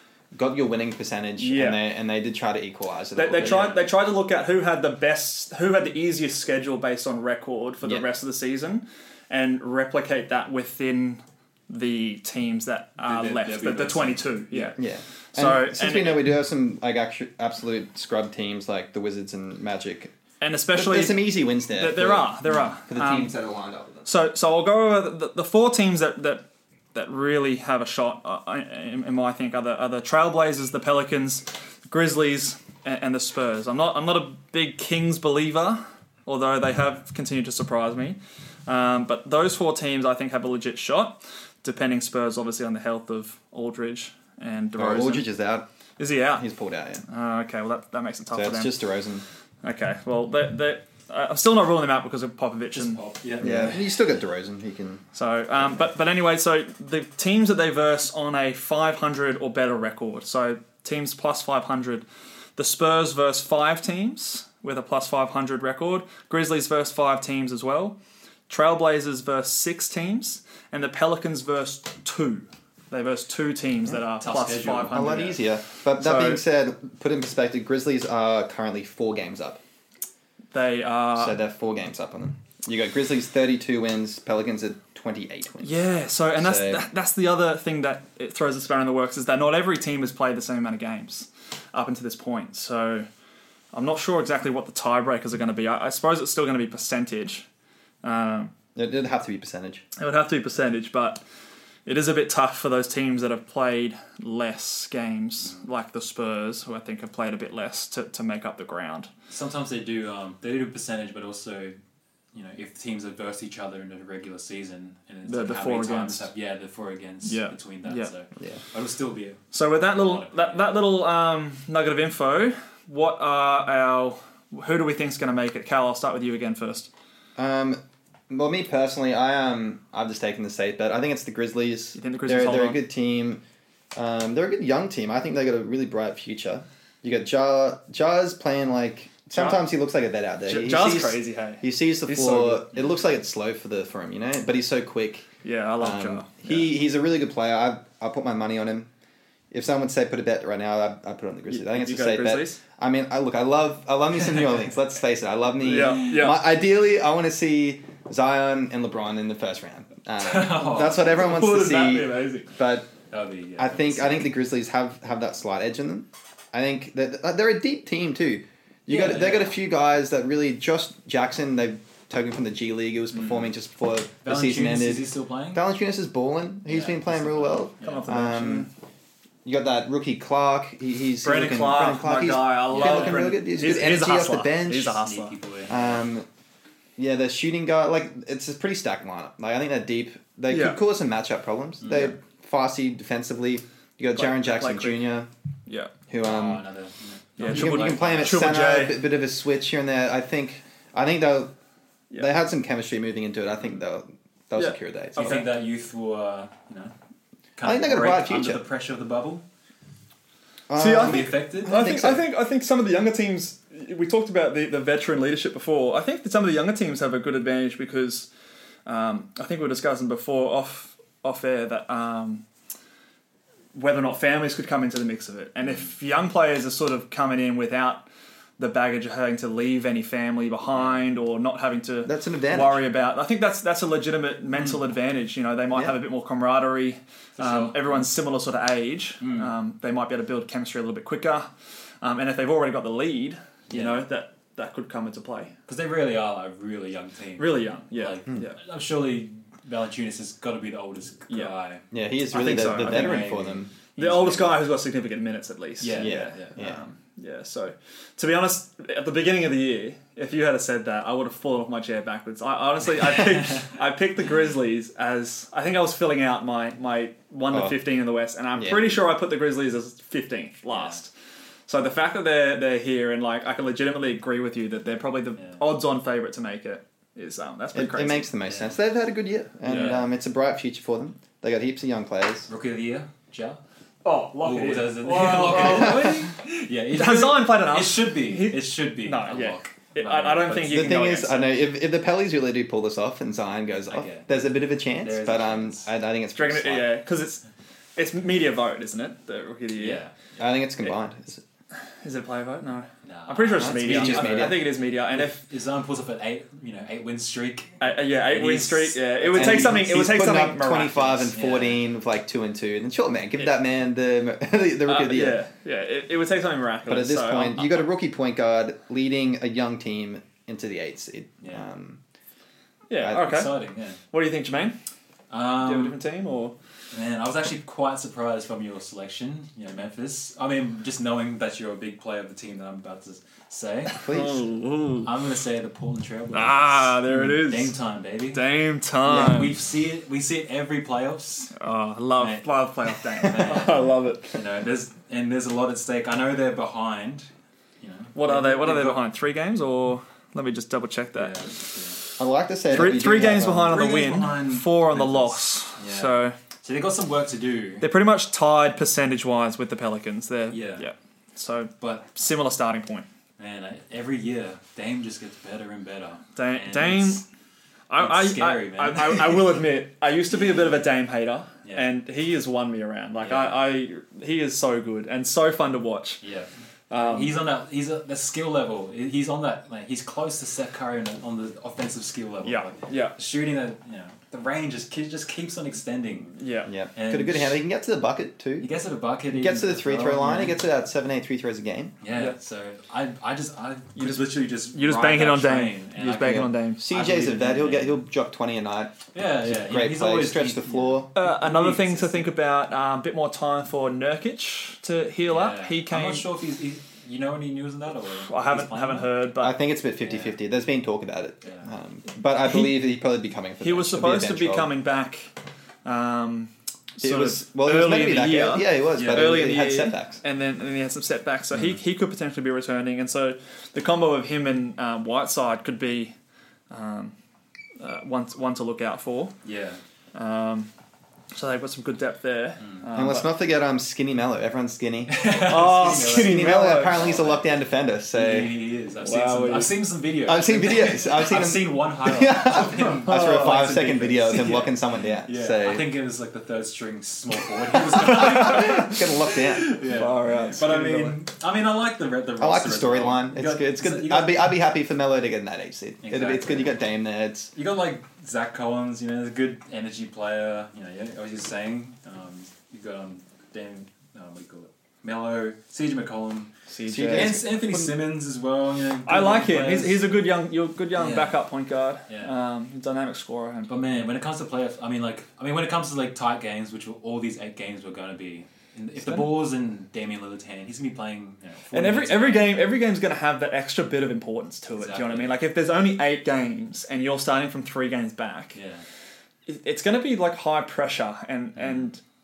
got your winning percentage, Yeah. and they and they did try to equalize it. a They, little they bit. tried. They tried to look at who had the best, who had the easiest schedule based on record for the Yeah. rest of the season, and replicate that within the teams that are The- the- left, the, the WBC. twenty-two. Yeah, Yeah. So- So since and we it- know we do have some like actu- absolute scrub teams like the Wizards and Magic, and especially there's some easy wins there. there, there for- are there are for the Um, teams that are lined up with us. So, so I'll go over the, the four teams that, that that really have a shot. Uh, in, in my think are the, are the Trailblazers, the Pelicans, Grizzlies, and, and the Spurs. I'm not I'm not a big Kings believer, although they have continued to surprise me. Um, but those four teams I think have a legit shot, depending Spurs obviously on the health of Aldridge and DeRozan. Oh, Aldridge is out. Is he out? He's pulled out. Yeah. Uh, okay, well that, that makes it tough So for them. it's just DeRozan. okay, well they they. I- I'm still not ruling them out because of Popovich and Pop, yeah. And you still got DeRozan. He can. So, um, but but anyway, so the teams that they verse on a 500 or better record. So teams plus 500. The Spurs verse five teams with a plus 500 record. Grizzlies verse five teams as well. Trailblazers verse six teams, and the Pelicans verse two. They verse two teams that are Tough plus schedule. 500. A lot easier. But that So- being said, put in perspective, Grizzlies are currently four games up. They are. So they're four games up on them. You got Grizzlies 32 wins, Pelicans at 28 wins. Yeah, so and that's So- that, that's the other thing that it throws a spanner in the works is that not every team has played the same amount of games up until this point. So I'm not sure exactly what the tiebreakers are going to be. I, I suppose it's still going to be percentage. Um, It, it'd have to be percentage. it would have to be percentage, but it is a bit tough for those teams that have played less games, like the Spurs, who I think have played a bit less to, to make up the ground. Sometimes they do. Um, they do percentage, but also, you know, if teams have versed each other in the regular season, and it's The- like the how four many times against. have- yeah, the four against Yeah. between that. Yeah. So Yeah. it'll still be. A, So with that little that, that little um, nugget of info, what are our who do we think is going to make it? Cal, I'll start with you again first. Um, well, me personally, I um, I've just taken the safe bet. I think it's the Grizzlies. You think the Grizzlies They're, hold they're on? a good team. Um, they're a good young team. I think they got a really bright future. You got Ja. Ja's playing like sometimes he looks like a vet out there. Ja- He- he Ja's sees- crazy, hey? He sees the He's so floor. it looks like it's slow for the for him, you know. But he's so quick. Yeah, I love Um, Ja. He he's a really good player. I I put my money on him. If someone would say put a bet right now, I I put on the Grizzlies. I think it's You a got the safe Grizzlies? bet. I mean, I look, I love I love me some New Orleans. Let's face it, I love me. Yeah, yeah. My, ideally, I want to see Zion and LeBron in the first round. Um, that's what everyone wants to Wouldn't that be see. amazing? But That'll be. Yeah, I think that's- I think the Grizzlies have have that slight edge in them. I think that they're a deep team too. You Yeah, got they they got a are. few guys that really Josh Jackson they've taken from the G League. He was performing just before the season Valanciunis, ended. Is he still playing? Valanciunas is balling. He's Yeah, been playing he's real well. Come off the bench. Um, you got that rookie Clark. He, he's Brandon looking, Clark, Brandon my he's guy, I been love looking real Brandon. good. He's, He's- good he's a energy off hustler. the bench. He's a hustler. Sneaky boy. Um, yeah, the shooting guy. Like it's a pretty stacked lineup. Like I think they're deep. They Yeah. Mm, could cause some matchup problems. They're feisty defensively. You got Play- Jaron Jackson play Jr. Yeah. Who Oh, um another, Yeah, you, can, you can play him at Triple J. center. A bit, bit of a switch here and there. I think I think they'll Yeah. they had some chemistry moving into it. I think they'll they'll Yeah. secure that. Do you Okay. think that youth will, uh, you know, I think kind they of got a break bright future. under the pressure of the bubble? See, I Um, Be think- affected? I I think think I so. think I think some of the younger teams we talked about the, the veteran leadership before. I think that some of the younger teams have a good advantage because um, I think we were discussing before off off air that um, whether or not families could come into the mix of it. And if young players are sort of coming in without the baggage of having to leave any family behind or not having to That's an advantage. worry about, I think that's that's a legitimate mental advantage. You know, they might Yeah. have a bit more camaraderie. Um, sure. Everyone's similar sort of age. Um, they might be able to build chemistry a little bit quicker. Um, and if they've already got the lead, you Yeah. know that that could come into play. because they really are like, a really young team. Really young, yeah, Like, yeah. I'm surely Valanciunas has got to be the oldest guy. Yeah. Yeah, he is I really think the, so. I the think veteran maybe. for them. the oldest guy who's got significant minutes at least. Yeah, Yeah, yeah, yeah. yeah. Uh, Um, yeah, so to be honest, at the beginning of the year, if you had said that, I would have fallen off my chair backwards. I honestly, I picked, I picked the Grizzlies as I think I was filling out my my one to Oh. fifteen in the West, and I'm Yeah. pretty sure I put the Grizzlies as fifteenth last. So the fact that they're they're here and like I can legitimately agree with you that they're probably the Yeah. odds-on favorite to make it is um that's pretty It, crazy. it makes the most sense. They've had a good year, and Yeah. um, it's a bright future for them. They got heaps of young players. Rookie of the year, Ja. oh, lock Ooh, it that's a- in. lock it in. Yeah, it's Hassan played enough. It should be. He- It should be. No, a yeah. lock. It- I- I don't but think you the can thing go is, against I know if, if the Pellies really do pull this off and Zion goes off, yeah. there's a bit of a chance. There is a But um, chance. I, I think it's Do you reckon it- slight. yeah, because it's it's media vote, isn't it? The rookie of the year. Yeah. I think it's combined. Is it- Is it player vote? No. Nah. I'm pretty sure it's That's media. media. I- I, think it is media. And if If Zion pulls up an eight, you know, eight win streak, uh, yeah, eight win He's- streak. Yeah, it would and take he's- something. It would he's take putting something. up twenty-five and miraculous. yeah. fourteen with like two and two. And then sure, man, give that man the the, the rookie Uh, of the year. yeah, yeah. It, it would take something miraculous. But at this so, point, um, you got a rookie point guard leading a young team into the eight seed. Yeah. Um, yeah. I- Okay. exciting. Yeah. what do you think, Jermaine? Do you have a Um, different team or? man, I was actually quite surprised from your selection. You know, Memphis. I mean, just knowing that you're a big player of the team that I'm about to say, please. I'm going to say the Portland Trailblazers. Ah, there it is. Hmm. Game time, baby. Dame Yeah, time. we see it. We see it every playoffs. oh, love, Mate. love playoff Dame. Man, I love it. you know, there's and there's a lot at stake. I know they're behind. You know, What are they? What are they They've got- behind? Three games or? Let me just double check Yeah, that. yeah. I'd like to say that Three, we three do have, games um, behind on Three the games win, behind four on the Memphis. loss. Yeah. So So they've got some work to do, they're pretty much tied percentage wise with the Pelicans. They're Yeah. yeah. So but similar starting point. man, I- every year Dame just gets better and better. Dame- And Dame- it's- I, It's I, scary, I, man. I, I, I will admit, I used to be a bit of a Dame hater, Yeah. and he has won me around. Like Yeah. I, I, he is so good and so fun to watch. yeah. Um, he's on that. He's at the skill level. He's on that. Like, he's close to Seth Curry on the, on the offensive skill level. Yeah, Like, yeah. Shooting the you know the range just ke- just keeps on extending. Yeah, Yeah, And- got a good handle. He can get to the bucket He too. gets to the bucket. He gets to the as three well, throw line. yeah. He gets about seven, eight three throws a game. Yeah, Yeah. so I, I just, I you just- just literally just you just ride bank it that on train, Dame. and You just I bank it can- on Dame. CJ's a believe vet. in He'll him. get. He'll drop twenty a night. Yeah, yeah, Great he's play. always stretch he- the floor. Uh, another He's- thing to think about: um, a bit more time for Nurkic to heal Yeah. up. He I'm came. not sure if he's, he's you know any news on that or I haven't he's playing haven't that? heard, I but think it's about 50-50. There's been talk about it, Yeah. um, but I believe he, would probably be coming. For he the was bench. It'll a supposed to bench be role. coming back. Um, It sort was of well. He was early meant to be in the back. year. Yeah, he was. Yeah. But early he, in the he had year, setbacks. Mm. and then and he had some setbacks. So he, he could potentially be returning, and so the combo of him and um, Whiteside could be um, uh, one one to look out for. Yeah, Um, so they've got some good depth there. Mm. Um, And let's but- not forget, um, Skinny Mello. Everyone's skinny. oh, Skinny skinny Mello Mello. apparently he's a lockdown defender. he, So he is. I've seen some. Wowee. I've seen some videos. I've seen videos. I've seen I've him. seen one highlight. of him. I saw a five Like, second video of him Yeah. locking someone down. Yeah, So I think it was like the third string small forward. He was going, he's gonna lock down. yeah. Far out. But I Skinny Mello. mean, I mean, I like the red. The I like roster the as well. storyline. You It's got- good. It's so good. you I'd got- be I'd be happy for Melo to get in that eight seed. It'd be It's Exactly. good. You got Dame there. It's You got like Zach Collins, you know, he's a good energy player. You know, yeah, as you were saying, um, you got um, Dan, um, what do you call it, Mello, CJ McCollum, Yeah, and it's- S- Anthony Simmons as well. You know, good I like young him. He's, players. he's a good young, you're a good young Yeah. backup point guard, Yeah. um, dynamic scorer. And, but man, when it comes to playoff, I mean, like, I mean, when it comes to like tight games, which were, all these eight games were going to be, and if the ball's in Damian Lillard's hand, he's gonna be playing. You know, 40 and every minutes. every game, every game's going to have that extra bit of importance to it. Do you know what I Exactly. mean? Like if there's only eight games and you're starting from three games back, yeah, it- it's going to be like high pressure and Mm. and